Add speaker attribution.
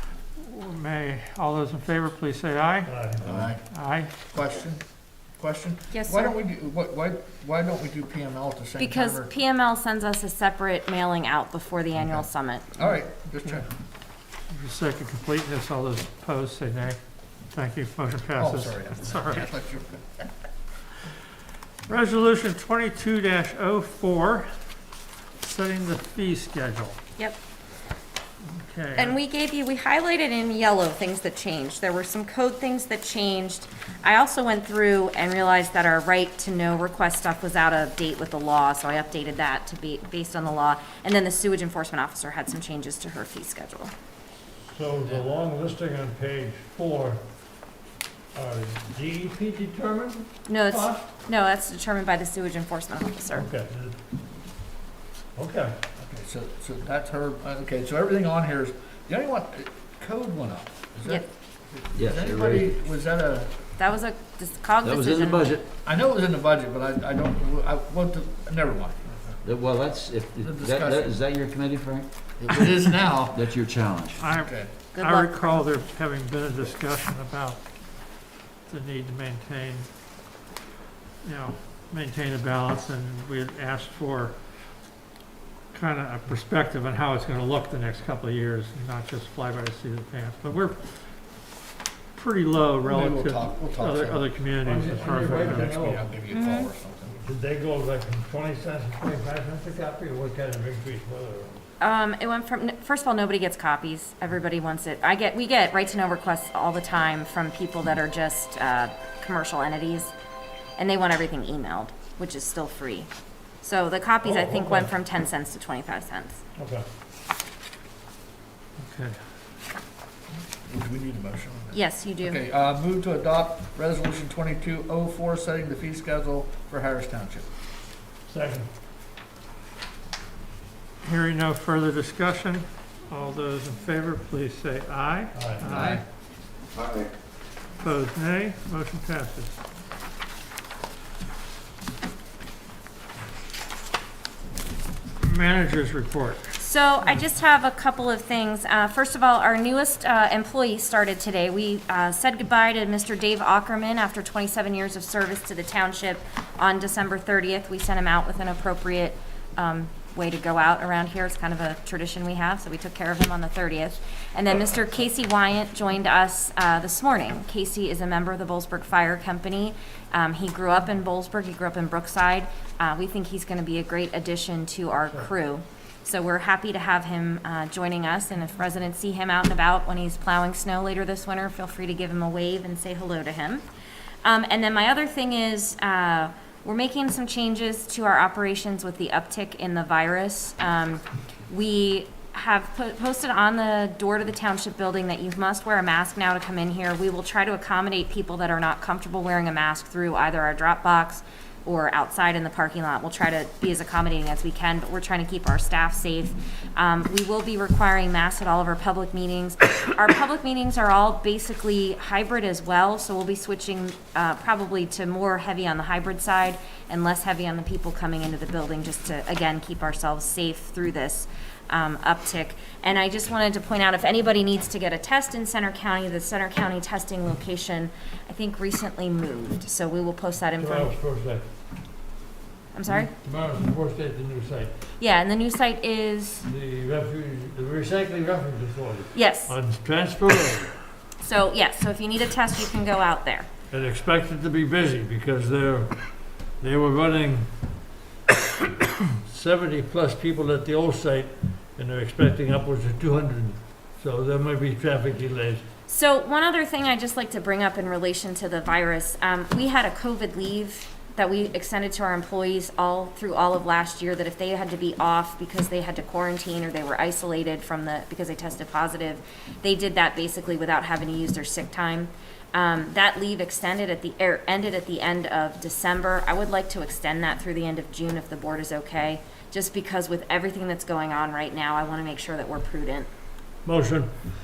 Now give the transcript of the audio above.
Speaker 1: May, all those in favor, please say aye.
Speaker 2: Aye.
Speaker 1: Aye.
Speaker 3: Question, question?
Speaker 4: Yes,
Speaker 3: Why don't
Speaker 4: sir.
Speaker 3: we do, why, why, why don't we do PML at the same time?
Speaker 4: Because
Speaker 3: or-
Speaker 4: PML sends us a separate mailing out before the annual summit.
Speaker 3: All right, just check.
Speaker 1: For the sake of completeness, all those opposed say nay. Thank you, motion
Speaker 3: Oh,
Speaker 1: passes.
Speaker 3: sorry.
Speaker 1: It's all right.
Speaker 3: Just let you-
Speaker 1: Resolution twenty-two 4 setting the fee schedule.
Speaker 4: Yep.
Speaker 1: Okay.
Speaker 4: And we gave you, we highlighted in yellow things that changed. There were some code things that changed. I also went through and realized that our right to know request stuff was out of date with the law, so I updated that to be based on the law. And then the sewage enforcement officer had some changes to her fee schedule.
Speaker 2: So the long listing on page four, uh, are DEP determined
Speaker 4: No, it's,
Speaker 2: cost?
Speaker 4: no, that's determined by the sewage enforcement officer.
Speaker 2: Okay. Okay,
Speaker 3: Okay, so, so that's her, uh, okay, so everything on here is, the only one, uh, code went up. Is that-
Speaker 4: Yep.
Speaker 5: Yes,
Speaker 3: Is
Speaker 5: they raised
Speaker 3: anybody, was that a,
Speaker 4: That was a dis- cog
Speaker 5: That was in the
Speaker 4: decision.
Speaker 5: budget.
Speaker 3: I know it was in the budget, but I, I don't, I, what, the- never mind.
Speaker 5: That- Well, that's, if,
Speaker 3: The
Speaker 5: that, that,
Speaker 3: discussion.
Speaker 5: is that your committee, Frank?
Speaker 3: If It is now.
Speaker 5: That's your challenge.
Speaker 1: I,
Speaker 3: Okay,
Speaker 4: Good
Speaker 1: I
Speaker 4: luck.
Speaker 1: recall there having been a discussion about the need to maintain, you know, maintain a balance, and we had asked for kind of a perspective on how it's gonna look the next couple of years, not just fly by the seat of the pants, but we're pretty low
Speaker 3: maybe we'll
Speaker 1: relative to
Speaker 3: talk, we'll talk.
Speaker 1: other,
Speaker 3: some-
Speaker 1: other communities
Speaker 2: Okay,
Speaker 1: as far as
Speaker 2: okay,
Speaker 1: I
Speaker 2: right,
Speaker 1: know.
Speaker 3: Next meeting, I'll give you a call or something.
Speaker 2: did they go like from twenty cents to twenty-five cents a copy, or what kind of increase was it?
Speaker 4: Um, it went from, first of all, nobody gets copies. Everybody wants it. I get, we get right to know requests all the time from people that are just, uh, commercial entities. And they want everything emailed, which is still free. So the copies, I
Speaker 2: Oh,
Speaker 4: think,
Speaker 2: okay.
Speaker 4: went from ten cents to twenty-five cents.
Speaker 2: Okay.
Speaker 1: Okay.
Speaker 3: Do we need a motion on that?
Speaker 4: Yes, you do.
Speaker 3: Okay, uh, move to adopt resolution twenty-two oh four, setting the fee schedule for Harris Township.
Speaker 2: Second.
Speaker 1: Hearing no further discussion, all those in favor, please say aye.
Speaker 2: Aye.
Speaker 3: Aye.
Speaker 1: Opposed, nay. Motion passes. Managers report.
Speaker 4: So I just have a couple of things. Uh, First of all, our newest uh, employee started today. We uh, said goodbye to Mr. Dave Ackerman after 27 years of service to the township on December 30th. We sent him out with an appropriate um, way to go out around here. It's kind of a tradition we have, so we took care of him on the 30th. And then Mr. Casey Wyant joined us uh, this morning. Casey is a member of the Bollesburg Fire Company. Um, He grew up in Bollesburg, he grew up in Brookside. Uh, We think he's going to be a great addition to our crew. So we're happy to have him uh, joining us, and if residents see him out and about when he's plowing snow later this winter, feel free to give him a wave and say hello to him. Um, And then my other thing is, uh, we're making some changes to our operations with the uptick in the virus. Um, We have po- posted on the door to the township building that you must wear a mask now to come in here. We will try to accommodate people that are not comfortable wearing a mask through either our drop box or outside in the parking lot. We'll try to be as accommodating as we can, but we're trying to keep our staff safe. Um, we will be requiring masks at all of our public meetings. Our public meetings are all basically hybrid as well, so we'll be switching, uh, probably to more heavy on the hybrid side and less heavy on the people coming into the building, just to, again, keep ourselves safe through this um, uptick. And I just wanted to point out, if anybody needs to get a test in Center County, the Center County testing location, I think recently moved, so we will post that
Speaker 2: Tomorrow's
Speaker 4: information.
Speaker 2: first day.
Speaker 4: I'm sorry?
Speaker 2: Tomorrow's the first day at the new site,
Speaker 4: Yeah, and the new site is,
Speaker 2: the refuge, the recycling refuge authority.
Speaker 4: yes,
Speaker 2: On Transfer Road.
Speaker 4: so, yes, so if you need a test, you can go out there.
Speaker 2: and expected to be busy because they're, they were running seventy-plus people at the old site, and they're expecting upwards of two hundred. So there might be traffic delays.
Speaker 4: So one other thing I'd just like to bring up in relation to the virus, um, we had a COVID leave that we extended to our employees all through all of last year, that if they had to be off because they had to quarantine or they were isolated from the, because they tested positive, they did that basically without having to use their sick time. Um, that leave extended at the, er, ended at the end of December. I would like to extend that through the end of June if the board is okay, just because with everything that's going on right now, I wanna make sure that we're prudent.
Speaker 2: Motion.